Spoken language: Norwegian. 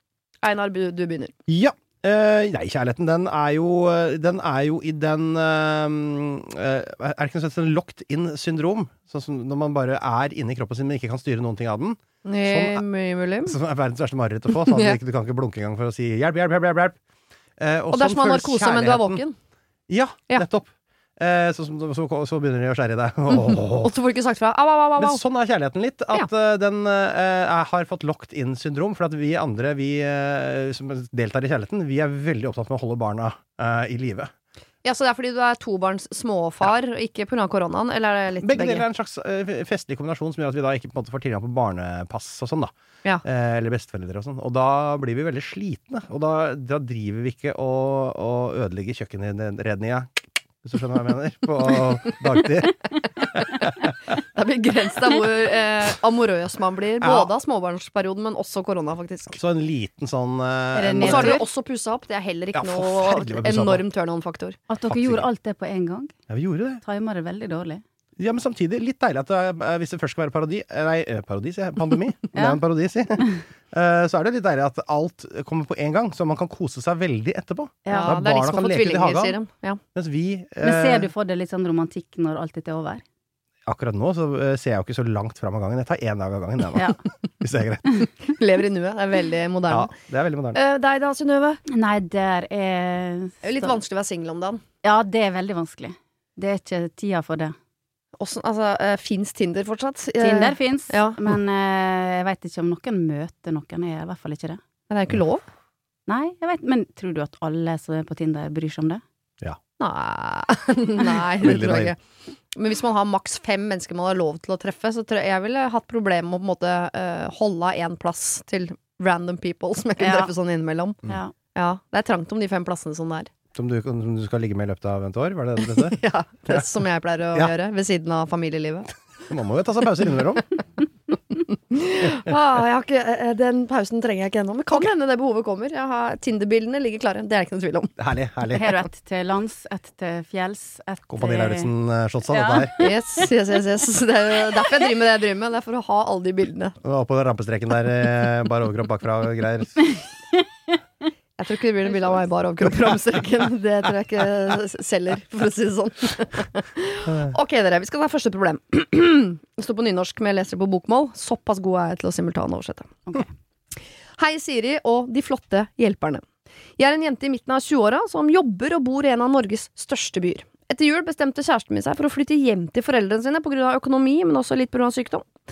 Einar, bu- du begynner. Ja. Eh, nei, kjærligheten, den er jo, den er jo i den eh, eh, Er det ikke noe sånt som locked in-syndrom? Sånn som når man bare er inni kroppen sin, men ikke kan styre noen ting av den. Eh, er- mye mulig. Som er verdens verste mareritt å få. Sånn at Ja. du, ikke, du kan ikke blunke engang for å si 'hjelp, hjelp, hjelp'. hjelp, hjelp. Eh, Og det er sånn som å ha føles narkose, men du er kjærligheten. våken. Ja, Ja. Mhm. nettopp. Eh, så, så, så, så begynner de å skjære i deg. Åh. Og så får du ikke sagt fra. Au, au, au, au, Men au. sånn er kjærligheten litt. At eh, den eh, er- har fått locked in-syndrom. For at vi andre vi, eh, som deltar i kjærligheten, vi er veldig opptatt med å holde barna eh, i live. Ja, så det er fordi du er tobarns småfar, og ikke pga. koronaen? Eller er det litt Begge deler er en slags eh, festlig kombinasjon som gjør at vi da ikke på en måte får tilgang på barnepass og sånn, da. Ja. Eh, eller besteforeldre og sånn. Og da blir vi veldig slitne. Og da, da driver vi ikke og, og ødelegger kjøkkenredninga, hvis du skjønner hva jeg mener, på dagtid. Det er begrensa hvor eh, amorøs man blir. Ja. Både av småbarnsperioden, men også korona, faktisk. Så en liten sånn eh, Er en- det Og så har Nedtur. dere også pussa opp. Det er heller ikke Ja, forferdelig noe med pussa opp. enorm turn-on-faktor. At dere Faktisk gjorde ikke. alt det på en gang, Ja, vi gjorde det. timer det veldig dårlig. Ja, men samtidig litt deilig at det, er- hvis det først skal være parodi eh, Nei, eh, parodi, sier jeg. Pandemi. Det er Ja. jo en parodi, si. Eh, Så er det litt deilig at alt kommer på en gang, så man kan kose seg veldig etterpå. Ja, det er Da barna de som har kan fått leke ute i tvillinger, hagen. sier de. Ja. Mens vi Men eh, ser du for deg litt sånn romantikk når alt dette er over? Akkurat nå så eh, ser jeg jo ikke så langt fram av gangen. Jeg tar én dag av gangen, jeg, nå. Ja. Hvis det er greit. Lever i nuet. Det er veldig Ja, moderne. det er veldig moderne. Eh, deg da, Synnøve? Nei, der er Det er jo Litt vanskelig å være singel om dagen. Ja, det er veldig vanskelig. Det er ikke tida for det. Åssen- altså, eh, Fins Tinder fortsatt? Eh, Tinder fins, ja. men eh, jeg veit ikke om noen møter noen. Jeg er i hvert fall ikke det. Men det er jo ikke lov. Nei, jeg vet, men tror du at alle som er på Tinder, bryr seg om det? Nei, Nei det Veldig tror jeg ikke. Men hvis man har maks fem mennesker man har lov til å treffe, så tror jeg jeg ville hatt problemer med å på en måte eh, holde av én plass til random people som jeg kunne Ja. treffe sånn innimellom. Mm. Ja. Ja, Det er trangt om de fem plassene sånn der. Som du, som du skal ligge med i løpet av et år? Var det det du mente? Ja, det er Som jeg pleier å Ja. gjøre ved siden av familielivet. Man må jo ta seg pauser innimellom. Ah, jeg har ikke, eh, den pausen trenger jeg ikke ennå, men kan hende det behovet kommer. Jeg har, Tinder-bildene ligger klare, det er jeg ikke noe tvil om. Herlig. herlig Har du ett til lands, ett til fjells, ett Kompani eh, til- Lauritzen-shotsa, Ja. dette her. Yes, yes, yes, yes. Det er jo derfor jeg driver med det jeg driver med. Det er for å ha alle de bildene. Og Oppå rampestreken der, eh, bare overkropp bakfra og greier. Jeg tror ikke det blir noe bilde av meg bare overkropp og ramstreken. Det tror jeg ikke s- selger, for å si det sånn. Ok, dere. Vi skal ta første problem. Det står på nynorsk, men jeg leser det på bokmål. Såpass god er jeg til å simultanoversette. Ok. Hei, Siri og de flotte hjelperne. Jeg er en jente i midten av 20-åra som jobber og bor i en av Norges største byer. Etter jul bestemte kjæresten min seg for å flytte hjem til foreldrene sine pga. økonomi, men også litt pga. sykdom.